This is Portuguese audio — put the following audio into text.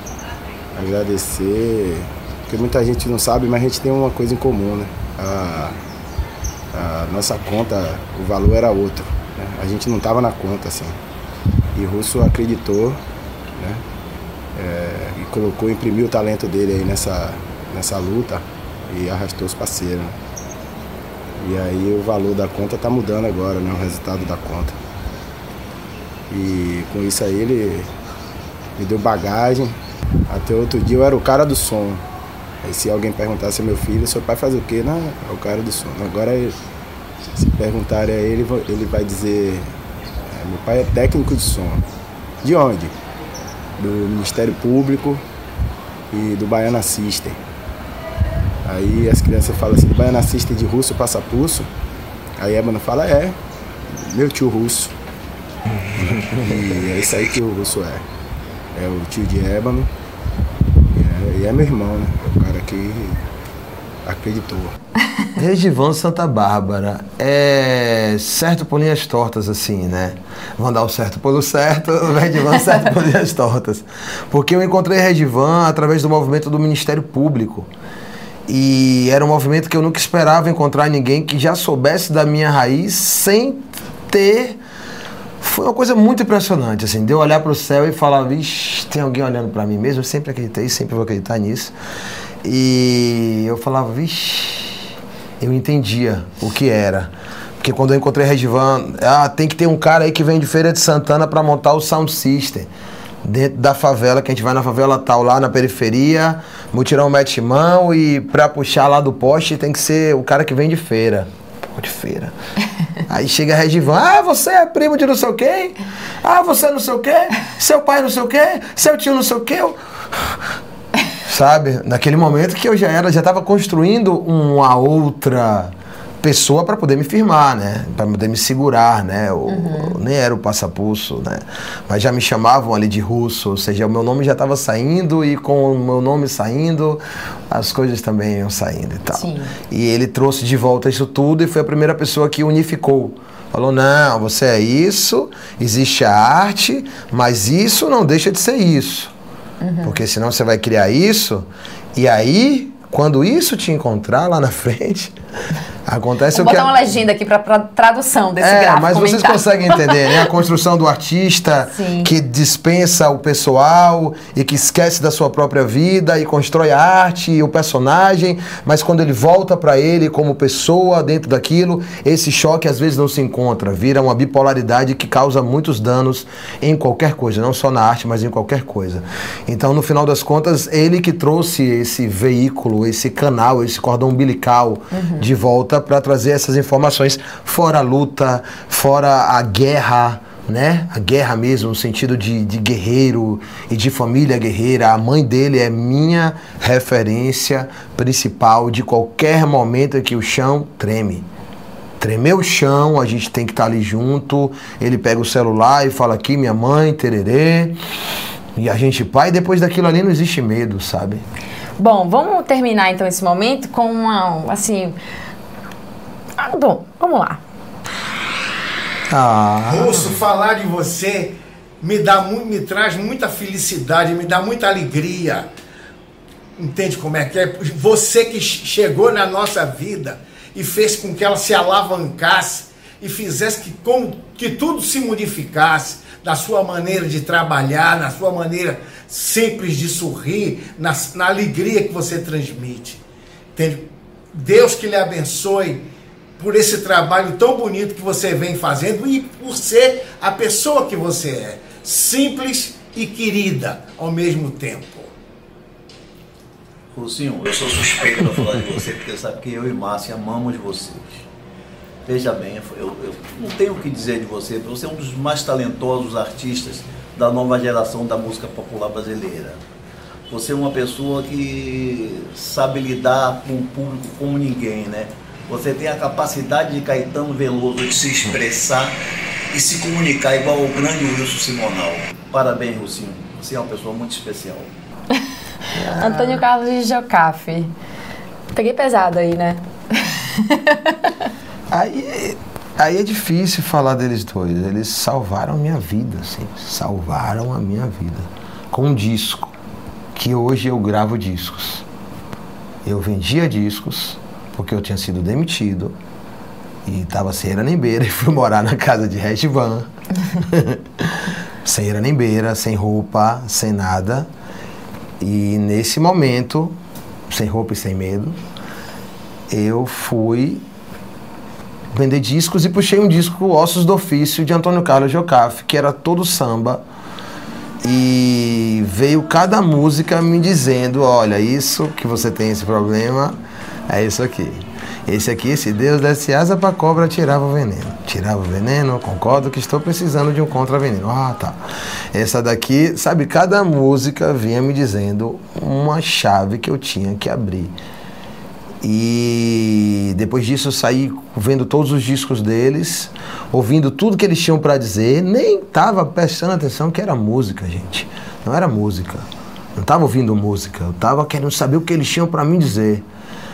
Agradecer porque muita gente não sabe, mas a gente tem uma coisa em comum, né? A, a nossa conta, o valor era outro. Né? A gente não estava na conta, assim. E Russo acreditou, né? É, e colocou, imprimiu o talento dele aí nessa, nessa luta e arrastou os parceiros. Né? E aí o valor da conta tá mudando agora, né? O resultado da conta. E com isso aí ele me deu bagagem. Até outro dia eu era o cara do som. Se alguém perguntasse ao meu filho, seu pai faz o quê? Não, é o cara do som. Agora, se perguntarem a ele, ele vai dizer, é, meu pai é técnico de som. De onde? Do Ministério Público e do Baiana System. Aí as crianças falam assim, Baiana System de russo passa pulso. Aí Ébano fala, é, meu tio russo. e é isso aí que o russo é. É o tio de Ébano. É, é meu irmão, né? cara que acreditou. Regivan Santa Bárbara é certo por linhas tortas, assim, né? Vão dar o certo pelo certo, o Regivan certo por linhas tortas. Porque eu encontrei Regivan através do movimento do Ministério Público. E era um movimento que eu nunca esperava encontrar ninguém que já soubesse da minha raiz sem ter. Foi uma coisa muito impressionante, assim, de eu olhar para o céu e falar, vixe, tem alguém olhando para mim mesmo. Eu sempre acreditei, sempre vou acreditar nisso. E eu falava, vixe, eu entendia o que era. Porque quando eu encontrei Regivan, ah, tem que ter um cara aí que vem de Feira de Santana para montar o sound system. Dentro da favela, que a gente vai na favela tal, lá na periferia, mutirão mete mão e pra puxar lá do poste tem que ser o cara que vem de feira. De feira. Aí chega a Regivan, ah, você é primo de não sei o quê? Ah, você não sei o quê? Seu pai não sei o quê? Seu tio não sei o quê? sabe? Naquele momento que eu já era, já estava construindo uma outra pessoa para poder me firmar, né? Para poder me segurar, né? O, uhum. Nem era o passapulso, né? Mas já me chamavam ali de russo, ou seja, o meu nome já estava saindo e com o meu nome saindo, as coisas também iam saindo e tal. Sim. E ele trouxe de volta isso tudo e foi a primeira pessoa que unificou. Falou: não, você é isso, existe a arte, mas isso não deixa de ser isso. Uhum. Porque senão você vai criar isso e aí, quando isso te encontrar lá na frente, Acontece Vou o que. botar uma legenda aqui para tradução desse é, gráfico. Mas vocês conseguem entender, né? A construção do artista Sim. que dispensa o pessoal e que esquece da sua própria vida e constrói a arte e o personagem, mas quando ele volta para ele como pessoa dentro daquilo, esse choque às vezes não se encontra, vira uma bipolaridade que causa muitos danos em qualquer coisa, não só na arte, mas em qualquer coisa. Então, no final das contas, ele que trouxe esse veículo, esse canal, esse cordão umbilical uhum. de volta para trazer essas informações, fora a luta, fora a guerra, né? A guerra mesmo, no sentido de, de guerreiro e de família guerreira. A mãe dele é minha referência principal de qualquer momento que o chão treme. Tremer o chão, a gente tem que estar tá ali junto. Ele pega o celular e fala aqui, minha mãe, tererê. E a gente pai, depois daquilo ali não existe medo, sabe? Bom, vamos terminar então esse momento com uma, assim, ah, bom, vamos lá. Ah. Russo, falar de você me dá muito, me traz muita felicidade, me dá muita alegria. Entende como é que é? Você que chegou na nossa vida e fez com que ela se alavancasse e fizesse que, com, que tudo se modificasse na sua maneira de trabalhar, na sua maneira simples de sorrir, na, na alegria que você transmite. Entende? Deus que lhe abençoe por esse trabalho tão bonito que você vem fazendo e por ser a pessoa que você é, simples e querida ao mesmo tempo. Rosinho, eu sou suspeito para falar de você, porque sabe que eu e Márcia amamos vocês. Veja bem, eu, eu não tenho o que dizer de você, você é um dos mais talentosos artistas da nova geração da música popular brasileira. Você é uma pessoa que sabe lidar com o público como ninguém, né? Você tem a capacidade de Caetano Veloso de se expressar e se comunicar igual o grande Wilson Simonal. Parabéns, Lucinho. Você é uma pessoa muito especial. Antônio Carlos de Jocafe. Peguei pesado aí, né? aí, aí é difícil falar deles dois. Eles salvaram a minha vida, assim. Salvaram a minha vida. Com um disco. Que hoje eu gravo discos. Eu vendia discos porque eu tinha sido demitido e estava sem era nem beira e fui morar na casa de Van. sem era nem beira, sem roupa, sem nada. E nesse momento, sem roupa e sem medo, eu fui vender discos e puxei um disco Ossos do Ofício de Antônio Carlos Jocafe, que era todo samba. E veio cada música me dizendo, olha, isso que você tem esse problema, é isso aqui. Esse aqui, se Deus desse asa para cobra, tirava o veneno. Tirava o veneno, concordo que estou precisando de um contra-veneno. Ah, tá. Essa daqui, sabe, cada música vinha me dizendo uma chave que eu tinha que abrir. E depois disso eu saí vendo todos os discos deles, ouvindo tudo que eles tinham para dizer, nem tava prestando atenção que era música, gente. Não era música. Não tava ouvindo música, eu tava querendo saber o que eles tinham para me dizer.